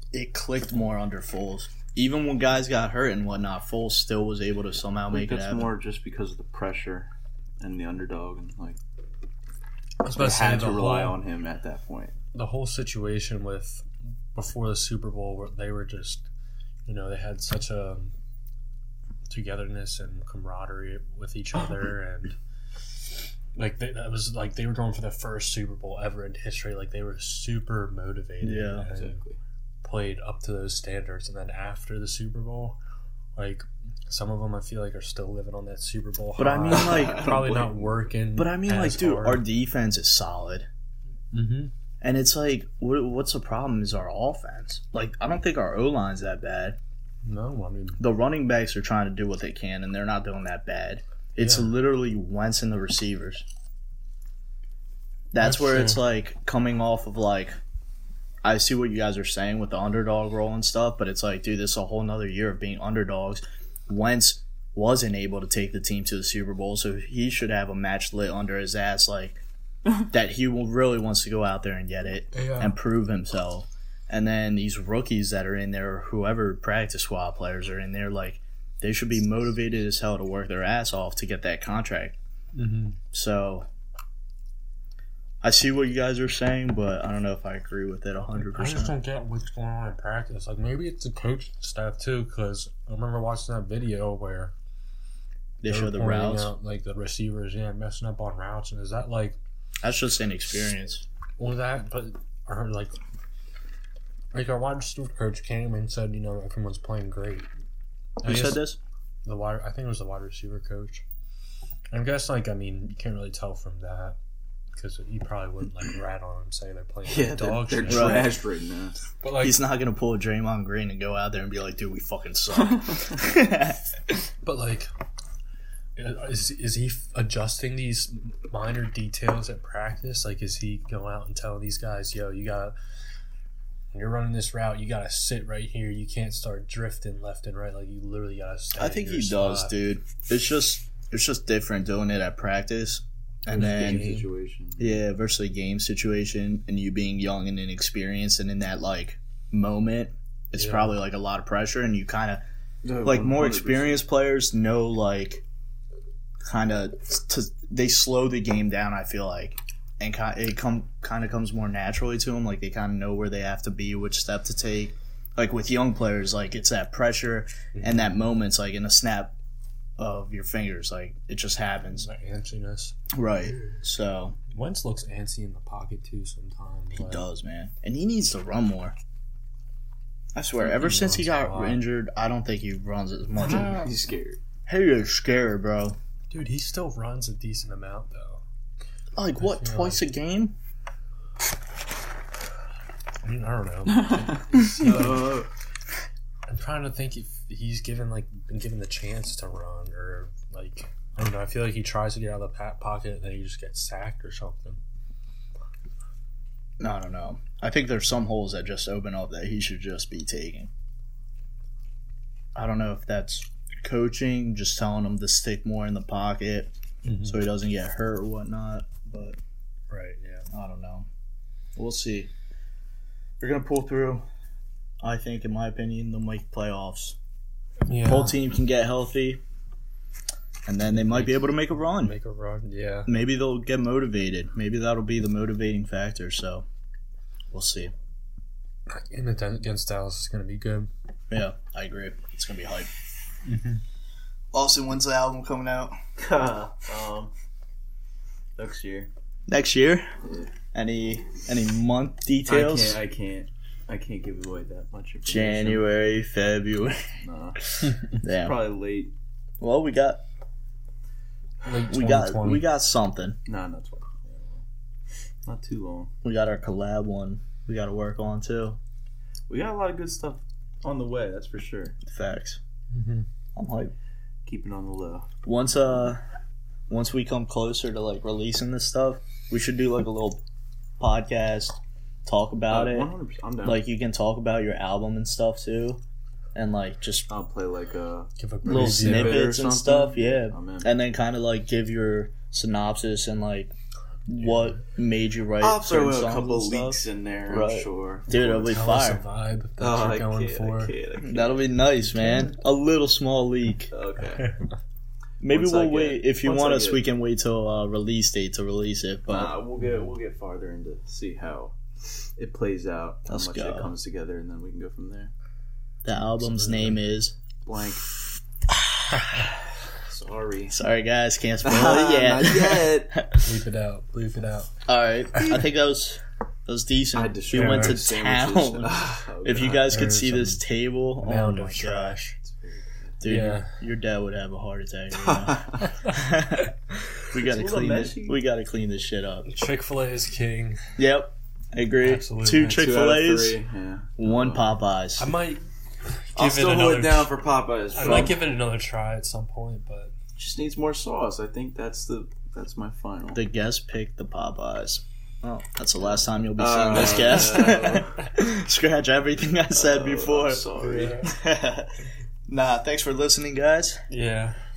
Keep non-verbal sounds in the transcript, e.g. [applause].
It clicked more under Foles. Even when guys got hurt and whatnot, Foles still was able to somehow I make think it that's happen. more just because of the pressure and the underdog, and like I was you about to say had the to rely whole, on him at that point. the whole situation with before the Super Bowl where they were just you know they had such a togetherness and camaraderie with each other and like they, that was like they were going for the first Super Bowl ever in history like they were super motivated Yeah. and played up to those standards and then after the Super Bowl like some of them I feel like are still living on that Super Bowl But I mean, [laughs] high, like- I [laughs] don't probably blame not him. working But I mean, as like, dude, hard. our defense is solid, Mhm. and it's like, what, what's the problem? Is our offense? Like, I don't think our O line's that bad. no I mean The running backs are trying to do what they can, and they're not doing that bad. It's Yeah. literally Wentz and the receivers. That's That's where true. it's like coming off of like, I see what you guys are saying with the underdog role and stuff, but it's like, dude, this is a whole nother year of being underdogs. Wentz wasn't able to take the team to the Super Bowl, so he should have a match lit under his ass, [laughs] like that he will- really wants to go out there and get it Yeah. and prove himself. And then these rookies that are in there, whoever practice squad players are in there, like they should be motivated as hell to work their ass off to get that contract. mhm. So I see what you guys are saying, but I don't know if I agree with it hundred I just percent. don't get what's going on in practice. Like maybe it's the coach staff too, because I remember watching that video where They show were the pointing routes. out, like the receivers, yeah, messing up on routes, and is that like That's just inexperience. or that? But or like, like our wide receiver coach came and said, you know, everyone's playing great. I Who guess said this? The wide, I think it was the wide receiver coach. I guess like I mean you can't really tell from that because he probably wouldn't like rat on him say they're [laughs] playing Yeah, like they're, dog they're shit. Right. trashed right now. But like He's not gonna pull a Draymond Green and go out there and be like, "Dude, we fucking [laughs] suck." But like, is is he f- adjusting these minor details at practice? Like, is he going out and telling these guys, "Yo, you gotta." When you're running this route, you gotta sit right here. You can't start drifting left and right. Like you literally gotta. Stay I in think your he does, spot. dude. It's just it's just different doing it at practice, and then game. situation. yeah, versus a game situation, and you being young and inexperienced, and in that like moment, it's Yeah. probably like a lot of pressure, and you kind of No, like more 100%. experienced players know like kind of to they slow the game down. I feel like. And ki- it come kind of comes more naturally to them. Like they kind of know where they have to be, which step to take. Like with young players, like it's that pressure and that moment's like in a snap of your fingers like it just happens That antsiness. right so Wentz looks antsy in the pocket too sometimes. he like- does man and he needs to run more i swear ever He since he runs a got lot. Uh, injured i don't think he runs as much He's scared. he is scared bro Dude, he still runs a decent amount though. like what feel twice a game I mean, I don't know. Uh, I'm trying to think if he's given like been given the chance to run or like I don't know. I feel like he tries to get out of the pat pocket and then he just gets sacked or something. No, I don't know. I think there's some holes that just open up that he should just be taking. I don't know if that's coaching, just telling him to stick more in the pocket Mm-hmm. so he doesn't get hurt or whatnot, but Right. Yeah. I don't know. We'll see. They're gonna pull through. I think, in my opinion, they'll make playoffs. Yeah. Whole team can get healthy, and then they might be able to make a run. Make a run. Yeah. Maybe they'll get motivated. Maybe that'll be the motivating factor. So, we'll see. In against Dallas is going to be good. Yeah, I agree. It's gonna be hype. Mm-hmm. Austin, when's the album coming out? [laughs] um, next year. Next year. Any any month I details? can't. I can't. I can't give away that much. information. January, February. [laughs] Nah, Yeah. probably late. Well, we got Late we got we got something. Nah, not twenty. Not too long. We got our collab one. We got to work on too. We got a lot of good stuff on the way. That's for sure. Facts. Mhm. I'm hyped. Keeping on the low. Once uh, once we come closer to like releasing this stuff, we should do like a little podcast, talk about it. Uh, One hundred percent. I'm down. Like you can talk about your album and stuff too, and like just I'll play like a Give a little brief snippet. snippet. or snippets and something? stuff. Yeah, I'm in. and then kind of like give your synopsis and like what made you write. I'll certain throw a songs couple and stuff. leaks in there. Right. I'm sure. Dude, it'll be Tell us a fire. vibe that Oh, I you're going can't, I for. can't, I can't. That'll be nice, man. A little small leak. Okay. [laughs] Maybe Once I we'll get- wait. If you once want I us, get- we can wait till uh, release date to release it. [laughs] But Nah, we'll get we'll get farther into see how it plays out, how Let's much go. it comes together, and then we can go from there. the album's name is. [sighs] Blank. [sighs] Sorry. Sorry, guys, can't spoil it yet. Uh, Not [laughs] yet. Leap it out. Leap it out. [laughs] All right, I think that was that was decent. I we destroyed went our to sandwiches. town. [laughs] Oh, If you God. [laughs] guys could There's see this table, oh Mound my of gosh, trash. dude, [laughs] Yeah. your dad would have a heart attack. Right now. [laughs] we gotta little clean this. messy. We gotta clean this shit up. Chick Fil A is king. Yep, I agree. Absolutely. Two Two out of Chick Two out Fil of A's, three, Yeah. one I Popeyes. might. I'll give still it hold another. it down for Popeyes. I bro. might give it another try at some point, but Just needs more sauce. I think that's the that's my final. The guest picked the Popeyes. Oh, that's the last time you'll be seeing Oh, this no. guest. [laughs] Scratch everything I said Oh, before. I'm sorry. [laughs] nah, thanks for listening, guys. yeah.